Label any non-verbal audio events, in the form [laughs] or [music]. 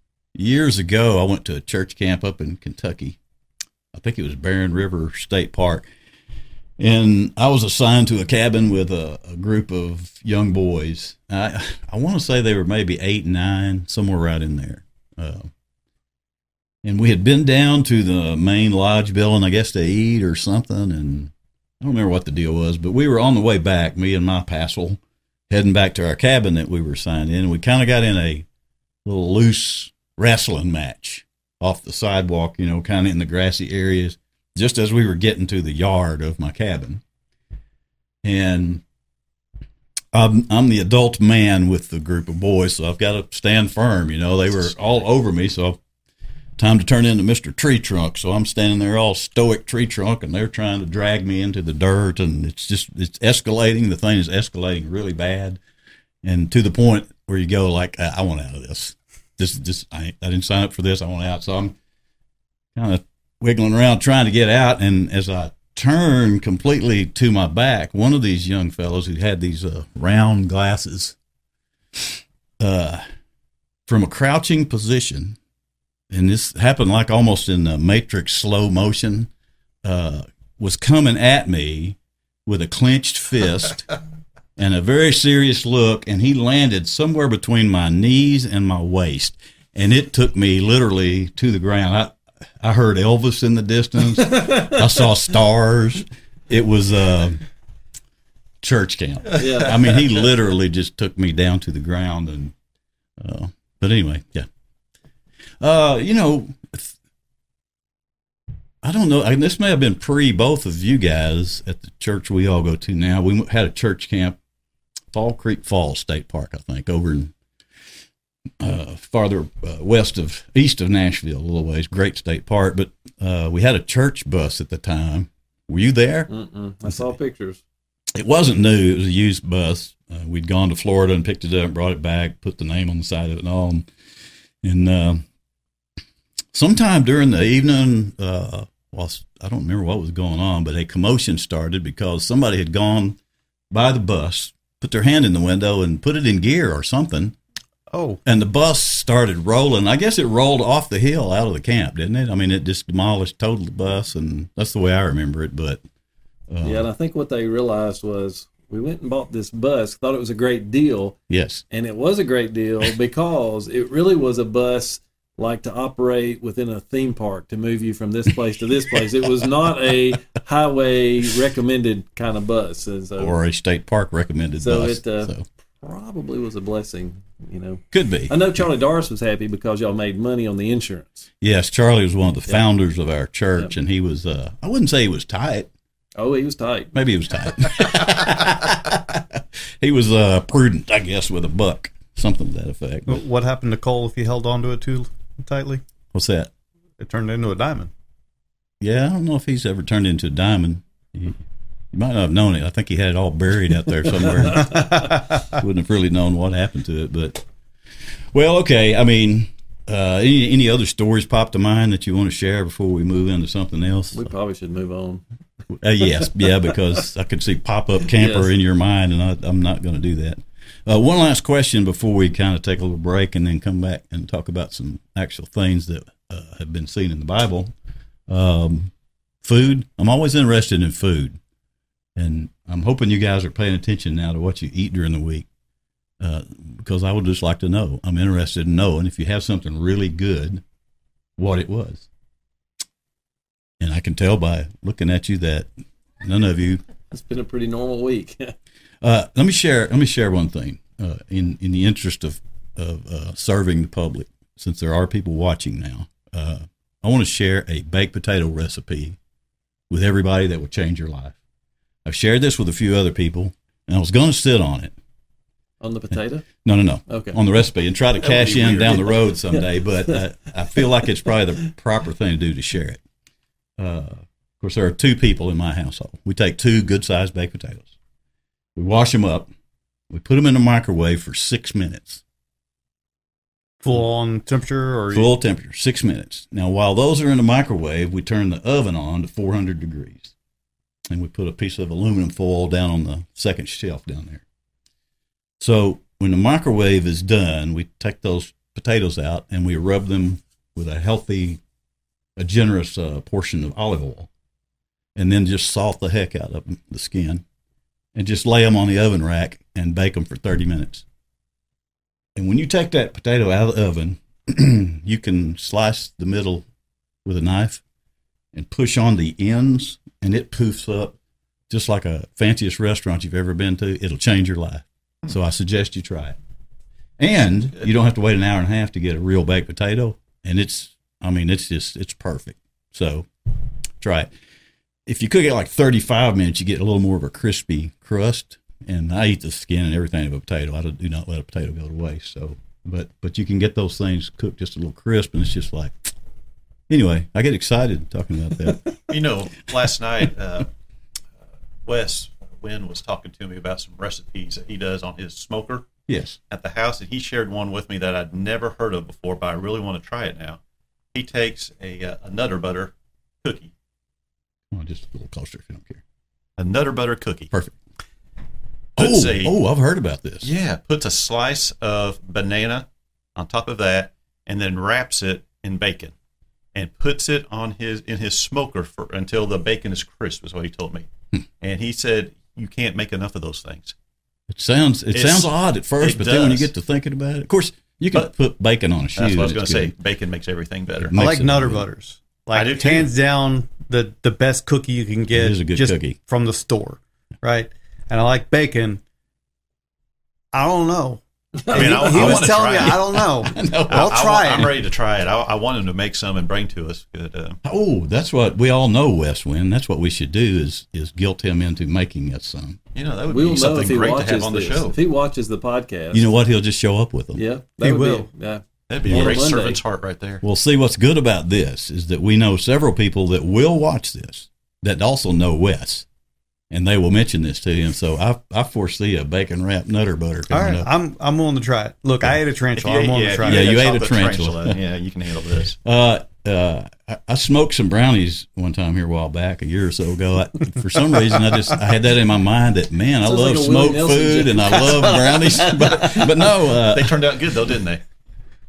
years ago, I went to a church camp up in Kentucky. I think it was Barren River State Park. And I was assigned to a cabin with a, a group of young boys. I, I want to say they were maybe eight, nine, somewhere right in there. Uh, and we had been down to the main lodge building, I guess, to eat or something. And I don't remember what the deal was, but we were on the way back, me and my passel, heading back to our cabin that we were assigned in. We kind of got in a little loose wrestling match off the sidewalk, you know, kind of in the grassy areas, just as we were getting to the yard of my cabin. And I'm, I'm the adult man with the group of boys, so I've got to stand firm. You know, they were all over me, so time to turn into Mr. Tree Trunk. So I'm standing there all stoic tree trunk and they're trying to drag me into the dirt and it's just, it's escalating. The thing is escalating really bad. And to the point where you go like, I, I want out of this. This, this, I, I didn't sign up for this. I want out. So I'm kind of wiggling around trying to get out. And as I turn completely to my back, one of these young fellows who had these uh, round glasses, uh, from a crouching position, and this happened like almost in the Matrix slow motion, uh, was coming at me with a clenched fist [laughs] and a very serious look, and he landed somewhere between my knees and my waist, and it took me literally to the ground. I I heard Elvis in the distance. I saw [laughs] stars. It was uh, church camp. Yeah. I mean, he literally just took me down to the ground, and uh, but anyway, yeah. Uh, you know, I don't know. I, this may have been pre both of you guys at the church we all go to now. We had a church camp, Fall Creek Falls State Park, I think, over in uh, farther uh, west of east of Nashville, a little ways. Great state park, but uh, we had a church bus at the time. Were you there? Mm-mm. I saw pictures. it wasn't new. It was a used bus. Uh, we'd gone to Florida and picked it up, brought it back, put the name on the side of it and all. And uh, sometime during the evening, uh, well, I don't remember what was going on, but a commotion started because somebody had gone by the bus, put their hand in the window, and put it in gear or something. Oh, And the bus started rolling. I guess it rolled off the hill out of the camp, didn't it? I mean, it just demolished, totaled the bus, and that's the way I remember it. But uh, Yeah, and I think what they realized was we went and bought this bus, thought it was a great deal, yes, and it was a great deal because it really was a bus like to operate within a theme park to move you from this place to this place. It was not a highway recommended kind of bus, and so or a state park recommended So bus. it, uh, so probably was a blessing. You know, could be. I know Charlie Doris was happy because y'all made money on the insurance. Yes, Charlie was one of the founders of our church, and he was. Uh, I wouldn't say he was tight. Oh, he was tight. Maybe he was tight. [laughs] he was uh, prudent, I guess, with a buck, something to that effect. But what happened to coal if he held onto it too tightly? What's that? It turned into a diamond. Yeah, I don't know if he's ever turned into a diamond. He, you might not have known it. I think he had it all buried out there somewhere. [laughs] Wouldn't have really known what happened to it, but well, okay. I mean, uh, any any other stories pop to mind that you want to share before we move into something else? We probably should move on. Uh, yes, yeah, because I could see pop up camper Yes. in your mind, and I, I'm not going to do that. Uh, one last question before we kind of take a little break and then come back and talk about some actual things that uh, have been seen in the Bible. Um, food. I'm always interested in food, and I'm hoping you guys are paying attention now to what you eat during the week, uh, because I would just like to know. I'm interested in knowing if you have something really good, what it was. And I can tell by looking at you that none of you It's been a pretty normal week. [laughs] uh, let me share. Let me share one thing. Uh, in in the interest of of uh, serving the public, since there are people watching now, uh, I want to share a baked potato recipe with everybody that will change your life. I've shared this with a few other people, and I was going to sit on it. on the potato. [laughs] No, no, no. Okay. On the recipe and try to That cash in weird. down the road someday, [laughs] but uh, I feel like it's probably the proper thing to do to share it. Uh, of course, there are two people in my household. We take two good sized baked potatoes. We wash them up. We put them in the microwave for six minutes, Full on temperature or full temperature, six minutes. Now, while those are in the microwave, we turn the oven on to 400 degrees. And we put a piece of aluminum foil down on the second shelf down there. So when the microwave is done, we take those potatoes out and we rub them with a healthy, a generous uh, portion of olive oil, and then just salt the heck out of 'em, the skin, and just lay them on the oven rack and bake them for 30 minutes. And when you take that potato out of the oven, [clears throat] you can slice the middle with a knife and push on the ends, and it poofs up just like a fanciest restaurant you've ever been to. It'll change your life. So I suggest you try it. And you don't have to wait an hour and a half to get a real baked potato. And it's, I mean, it's just, it's perfect. So try it. If you cook it like 35 minutes, you get a little more of a crispy crust. And I eat the skin and everything of a potato. I do not let a potato go to waste. So, but, but you can get those things cooked just a little crisp and it's just like, anyway, I get excited talking about that. [laughs] You know, last night, uh, uh, Wes Wynn was talking to me about some recipes that he does on his smoker yes. at the house, and he shared one with me that I'd never heard of before, but I really want to try it now. He takes a, uh, a Nutter Butter cookie, Oh, just a little closer if you don't care. a Nutter Butter cookie. Perfect. Puts Oh, a- oh, I've heard about this. Yeah, puts a slice of banana on top of that, and then wraps it in bacon, and puts it on his in his smoker for until the bacon is crisp. Is what he told me, Hmm. and he said you can't make enough of those things. It sounds it It's- sounds odd at first, it but then when you get to thinking about it, of course, you can But- put bacon on a shoe. That's what I was going it's to say. Bacon makes everything better. It I like it Nutter good. Butters. Like I do too. hands down the the best cookie you can get It is a good just cookie. from the store, right? And I like bacon. I don't know. I mean, he, I, he I was telling me, it. I don't know. [laughs] know. I'll I- I try want- it. I'm ready to try it. I, I want him to make some and bring to us. Good. Uh, Oh, that's what we all know, Wes Wynn. That's what we should do is is guilt him into making us some. you know, that would We'll be something if he great to watches have on the show. If he watches the podcast, You know what? He'll just show up with them. yeah, He will. Be, yeah, That'd be a great Monday. servant's heart right there. Well, see what's good about this is that we know several people that will watch this that also know Wes, and they will mention this to him. So I I foresee a bacon wrapped nutter butter All coming right, up. I'm I'm willing to try it. Look, I ate a If tarantula. I'm willing to if try Yeah, it. you ate a chocolate tarantula. yeah, you can handle this. Uh, uh, I, I smoked some brownies one time here a while back, a year or so ago. I, for some reason, I just I had that in my mind that man, I Sounds love like smoked food and I love brownies, [laughs] but but no, uh, They turned out good though, didn't they?